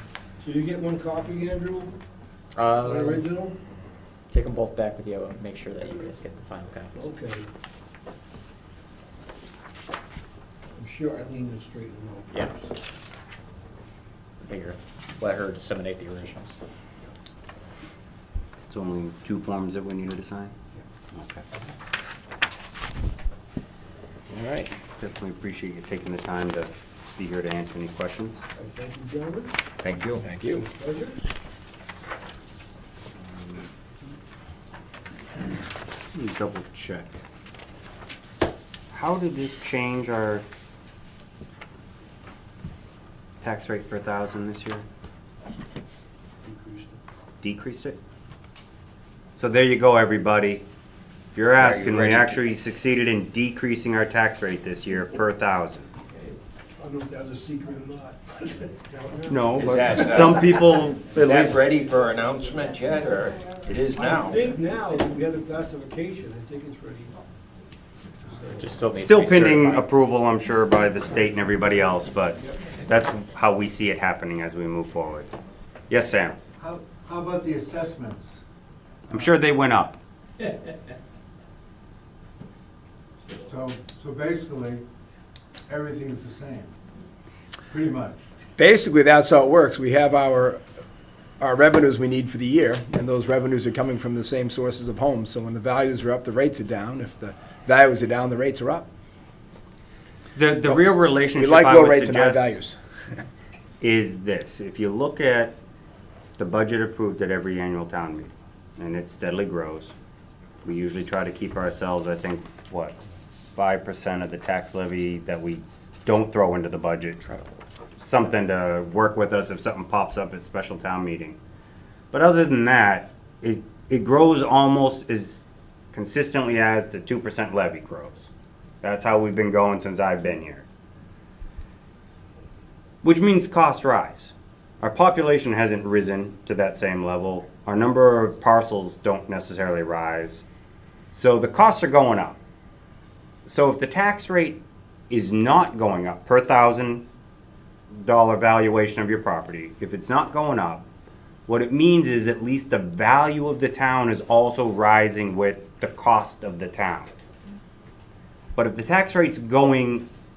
So you get one copy, Andrew, one Uh, original? take them both back with you, and make sure that you guys get the final copies. Okay. I'm sure Eileen will straighten them out. Yeah. Figure, let her disseminate the originals. It's only two forms that we needed to sign? Okay. All right, Definitely appreciate you taking the time to be here to answer any questions. I Thank you, gentlemen. Thank you. thank you. Pleasure. Let me double check. How did this change our tax rate per thousand this year? Decreased it. Decreased it? So there you go, everybody. You're Are you asking, we ready? actually succeeded in decreasing our tax rate this year per thousand. I don't know if that was a secret or not, but down there. No, Is but that- some people, at Is that least, ready for announcement yet, or it is I now? think now, that we have a classification, I think it's ready. Just still need to still be pending certified. approval, I'm sure, by the state and everybody else, but that's how we see it happening as we move forward. Yes, Sam? How, how about the assessments? I'm sure they went up. So, so basically, everything's the same, pretty much. Basically, that's how it works. We have our, our revenues we need for the year, and those revenues are coming from the same sources of homes. So when the values are up, the rates are down. If the values are down, the rates are up. The, the real We relationship like I low would rates and high suggest values. is this. If you look at the budget approved at every annual town meeting, and it steadily grows, we usually try to keep ourselves, I think, what, five percent of the tax levy that we don't throw into the budget. Something to work with us if something pops up at special town meeting. But other than that, it, it grows almost as consistently as the two percent levy grows. That's how we've been going since I've been here. Which means costs rise. Our population hasn't risen to that same level. Our number of parcels don't necessarily rise. So the costs are going up. So if the tax rate is not going up per thousand dollar valuation of your property, if it's not going up, what it means is at least the value of the town is also rising with the cost of the town. But if the tax rate's going